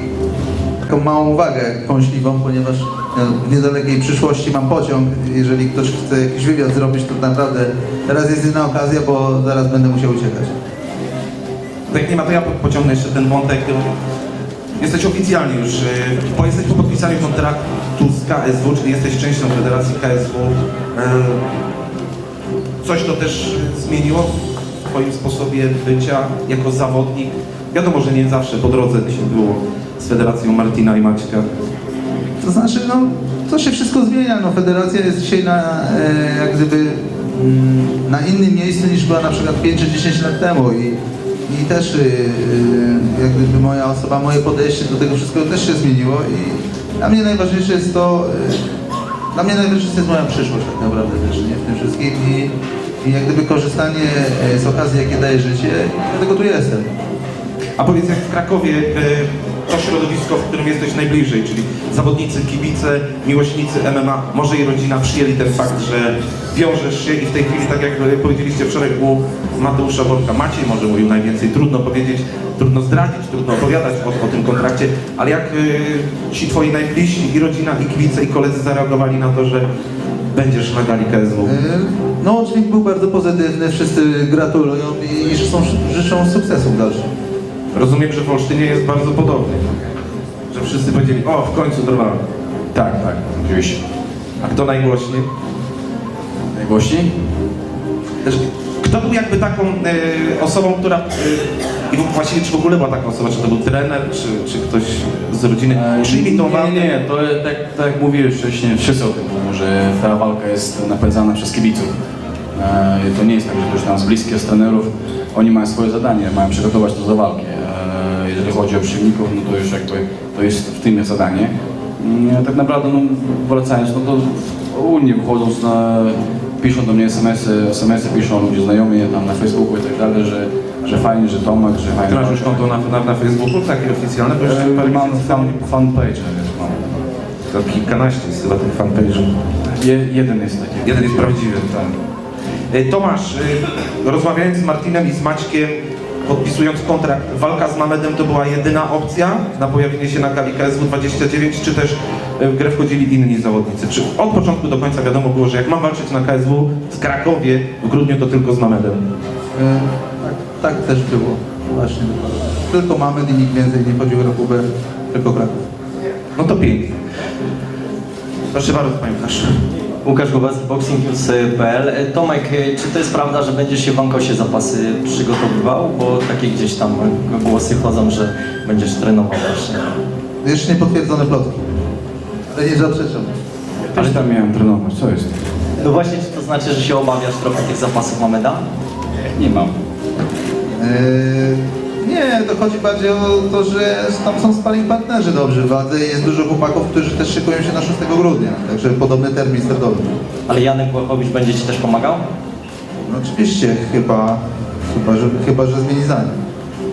Taką małą uwagę kąśliwą, ponieważ ja w niedalekiej przyszłości mam pociąg. Jeżeli ktoś chce jakiś wywiad zrobić, to naprawdę teraz jest jedna okazja, bo zaraz będę musiał uciekać. Jak nie ma, to ja po- pociągnę jeszcze ten wątek. Jesteś oficjalnie już, y, bo jesteś po podpisaniu kontraktu z KSW, czyli jesteś częścią Federacji KSW. Y, Coś to też zmieniło w Twoim sposobie bycia jako zawodnik? Wiadomo, że nie zawsze po drodze się było z Federacją Martina i Maćka. To znaczy, no, to się wszystko zmienia. No, federacja jest dzisiaj na, e, jak gdyby, mm, na innym miejscu niż była na przykład 5 czy 10 lat temu i, i też y, y, jak gdyby moja osoba, moje podejście do tego wszystkiego też się zmieniło i dla mnie najważniejsze jest to, y, dla mnie najważniejsza jest moja przyszłość tak naprawdę też, nie, w tym wszystkim i, i jak gdyby korzystanie z okazji, jakie daje życie dlatego tu jestem. A powiedz, jak w Krakowie to środowisko, w którym jesteś najbliżej, czyli zawodnicy, kibice, miłośnicy MMA, może i rodzina przyjęli ten fakt, że wiążesz się i w tej chwili, tak jak powiedzieliście wczoraj u Mateusza Worka, Maciej może mówił najwięcej, trudno powiedzieć, trudno zdradzić, trudno opowiadać o, o tym kontrakcie, ale jak e, ci twoi najbliżsi i rodzina, i kibice, i koledzy zareagowali na to, że będziesz na gali KSW? E, No, oddźwięk był bardzo pozytywny, wszyscy gratulują i, i życzą, życzą sukcesów dalszych. Rozumiem, że w Olsztynie jest bardzo podobnie, że wszyscy powiedzieli, o, w końcu drwal. Tak, tak, oczywiście. A kto najgłośniej? Najgłośniej? Kto był jakby taką e, osobą, która... E, I właściwie czy w ogóle była taka osoba? Czy to był trener, czy, czy ktoś z rodziny? Przyjmij tą walkę. Nie, nie, to tak, tak jak mówiłeś wcześniej, wszyscy o tym mówią, że ta walka jest napędzana przez kibiców. E, to nie jest tak, że ktoś tam z bliskich z trenerów, oni mają swoje zadanie, mają przygotować to do walki. Jeżeli chodzi o przeciwników, no to już jakby to jest w tym zadanie. Mm, tak naprawdę, no, wracając, no to ogólnie wychodząc na, piszą do mnie SMS-y, SMS-y piszą ludzie znajomi tam na Facebooku i tak dalej, że, że fajnie, że Tomek, że fajnie. Ty masz już konto na, na, na Facebooku, takie oficjalne? Bo E, Mam fan, fanpage, wiesz, mam. To kilkanaście jest chyba tych fanpage'ów. Je, jeden jest taki. Jeden jest prawdziwy, tak. E, Tomasz, e, rozmawiając z Martinem i z Maćkiem, podpisując kontrakt, walka z Mamedem to była jedyna opcja na pojawienie się na gali KSW 29, czy też e, w grę wchodzili inni zawodnicy? Czy od początku do końca wiadomo było, że jak mam walczyć na KSW w Krakowie w grudniu, to tylko z Mamedem? E, tak, tak też było. Właśnie. Tylko Mamed i nikt więcej nie chodził o Rakubę, tylko Kraków. No to pięknie. Proszę bardzo, panie Łukasz. Łukasz Głowacki, boxingnews.pl. E, Tomek, e, czy to jest prawda, że będziesz się w Ankosie zapasy przygotowywał? Bo takie gdzieś tam głosy chodzą, że będziesz trenował właśnie. Jeszcze nie potwierdzone plotki. Ale nie zaprzeczam. Ale tam miałem trenować, co jest? No właśnie, czy to znaczy, że się obawiasz trochę tych zapasów Mameda? Nie mam. Eee, nie, to chodzi bardziej o to, że tam są sparring partnerzy dobrzy w wadze i jest dużo chłopaków, którzy też szykują się na 6 grudnia. Także podobny termin startowy. Ale Janek Błachowicz będzie Ci też pomagał? No oczywiście, chyba, chyba, że, chyba, że zmieni zdanie.